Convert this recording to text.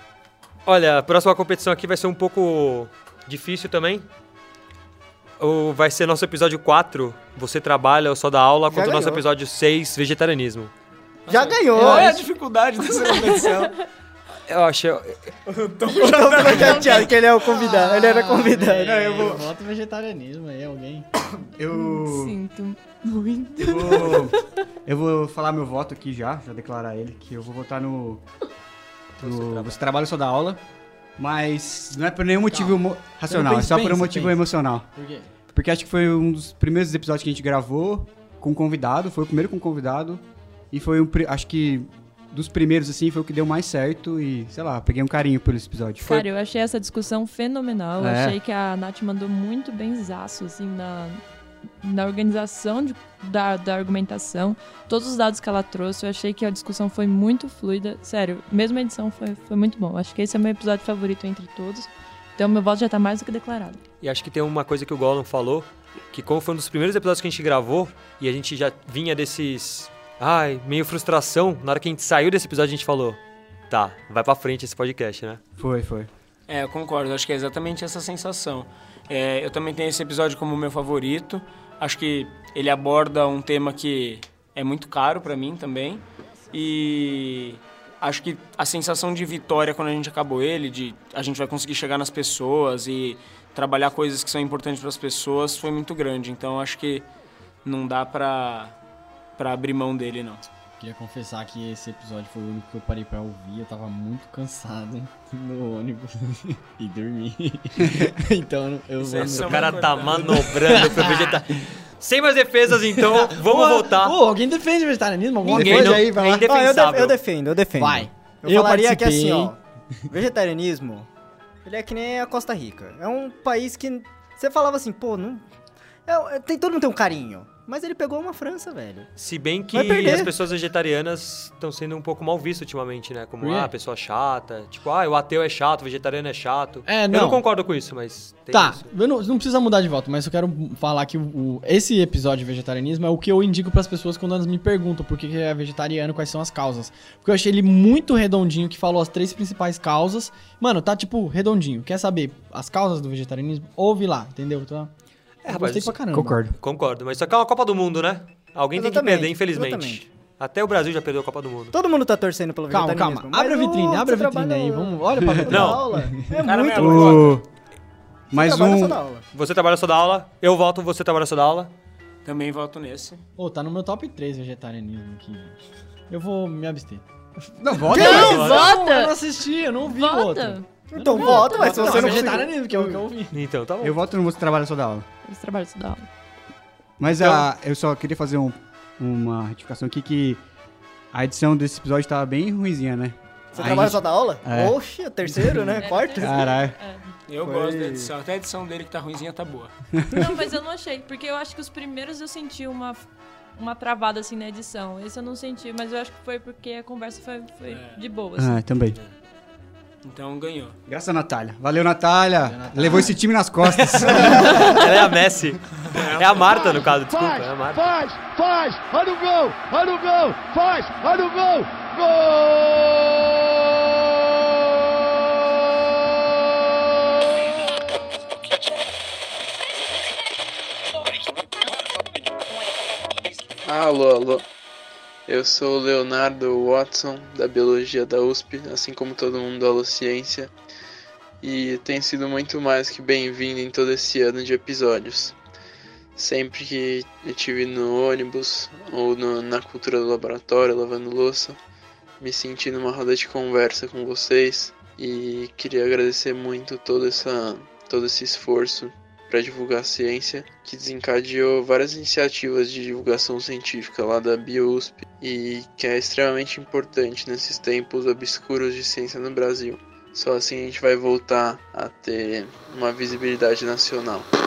Olha, a próxima competição aqui vai ser um pouco difícil também. O- Vai ser nosso episódio 4, Você Trabalha ou Só Dá Aula, contra o nosso ganhou. episódio 6, Vegetarianismo. Já ganhou! Qual é a dificuldade dessa competição? Eu achei... Eu tô chateado que ele é o convidado. Ele era convidado. Não, eu vou. Voto É, vegetarianismo aí, alguém. Eu. Sinto muito. Eu vou, eu vou falar meu voto aqui já, já declarar ele, que eu vou votar no. no- você trabalha só da aula, mas não é por nenhum motivo emo- racional, Pensa, é só por um pensa, motivo pensa. emocional. Por quê? Porque acho que foi um dos primeiros episódios que a gente gravou com um convidado, foi o primeiro com um convidado, e foi um. pri- Acho que dos primeiros, assim, foi o que deu mais certo e, sei lá, peguei um carinho por esse episódio. Cara, eu achei essa discussão fenomenal. Eu É. Achei que a Nath mandou muito benzaço, assim, na, na organização de- da, da argumentação. Todos os dados que ela trouxe, eu achei que a discussão foi muito fluida. Sério, mesmo a edição foi, foi muito bom. Acho que esse é o meu episódio favorito entre todos. Então, meu voto já tá mais do que declarado. E acho que tem uma coisa que o Gollum falou, que como foi um dos primeiros episódios que a gente gravou, e a gente já vinha desses... Ai, meio frustração. Na hora que a gente saiu desse episódio, a gente falou... Tá, vai pra frente esse podcast, né? Foi, foi. É, eu concordo. Acho que é exatamente essa sensação. É, eu também tenho esse episódio como meu favorito. Acho que ele aborda um tema que é muito caro pra mim também. E acho que a sensação de vitória quando a gente acabou ele, de a gente vai conseguir chegar nas pessoas e trabalhar coisas que são importantes para as pessoas, foi muito grande. Então acho que não dá pra, pra abrir mão dele, não. Queria confessar que esse episódio foi o único que eu parei pra ouvir. Eu tava muito cansado no ônibus e dormi. então eu Isso vou. é só O no- cara tá manobrando pro vegetar... Sem mais defesas, então, vamos Ô, voltar. Ô, alguém defende vegetarianismo? Alguma Ninguém coisa não- aí, vai é Ó, eu, lá. def- indefensável. eu defendo, eu defendo. Vai. Eu, Eu falaria é que assim, participei. ó. Vegetarianismo, ele é que nem a Costa Rica. É um país que você falava assim, pô, não. é- é- tem, todo mundo tem um carinho. Mas ele pegou uma França, velho. Se bem que Vai perder. as pessoas vegetarianas estão sendo um pouco mal vistas ultimamente, né? Como, Por quê? ah, pessoa chata. Tipo, ah, o ateu é chato, o vegetariano é chato. É, Eu não. não concordo com isso, mas tem Tá, isso. eu não, não precisa mudar de voto, mas eu quero falar que o, o- esse episódio de vegetarianismo é o que eu indico pras pessoas quando elas me perguntam por que que é vegetariano, quais são as causas. Porque eu achei ele muito redondinho, que falou as três principais causas. Mano, tá tipo redondinho. Quer saber as causas do vegetarianismo? Ouve lá, entendeu? Então, É, eu rapaz, gostei pra isso- caramba. Concordo. Concordo, mas isso aqui é uma Copa do Mundo, né? Alguém tem que Exatamente, perder, infelizmente. exatamente. Até o Brasil já perdeu a Copa do Mundo. Todo mundo tá torcendo pelo Calma, vegetarianismo. calma. mas Abre a o- vitrine, abre a você vitrine trabalha- aí. Vamos, olha pra na Não. aula, É Cara, muito meu, louco. O... Mais Trabalha um. só na aula. Você trabalha só da aula, eu volto, você trabalha só da aula. Também voto nesse. Ô, tá no meu top 3 vegetarianismo aqui, gente. Eu vou me abster. Não, vota! Não, Eu não vota! assisti, eu não vi o Vota! outro. Então volta, mas se Não, você é não conseguir. vegetarianismo, que é o que eu ouvi. Então, tá bom. Eu voto no você trabalha só da aula. Esse trabalho isso dá aula. Mas Então- a, eu só queria fazer um- uma retificação aqui que a edição desse episódio tava bem ruimzinha, né? Você Aí- trabalha só da aula? É. Oxe, é terceiro, né? Quarto? Caralho. Eu Foi. gosto da edição. Até a edição dele que tá ruimzinha tá boa. Não, mas eu não achei, porque eu acho que os primeiros eu senti uma. uma travada assim na edição. Esse eu não senti, mas eu acho que foi porque a conversa foi, foi de boa. assim. Ah, também. Então ganhou. Graças a Natália. Valeu, Natália. Levou esse time nas costas. Ela é a Messi. É a Marta, no caso, desculpa. É a Marta. Faz, faz, olha o gol, olha o gol, faz, olha o gol, gol! Alô, alô. Eu sou o Leonardo Watson, da Biologia da USP, assim como todo mundo da Alociência, e tem sido muito mais que bem-vindo em todo esse ano de episódios. Sempre que eu estive no ônibus ou no- na cultura do laboratório, lavando louça, me senti numa roda de conversa com vocês e queria agradecer muito todo, essa, todo esse esforço para divulgar a ciência, que desencadeou várias iniciativas de divulgação científica lá da BioUSP e que é extremamente importante nesses tempos obscuros de ciência no Brasil. Só assim a gente vai voltar a ter uma visibilidade nacional.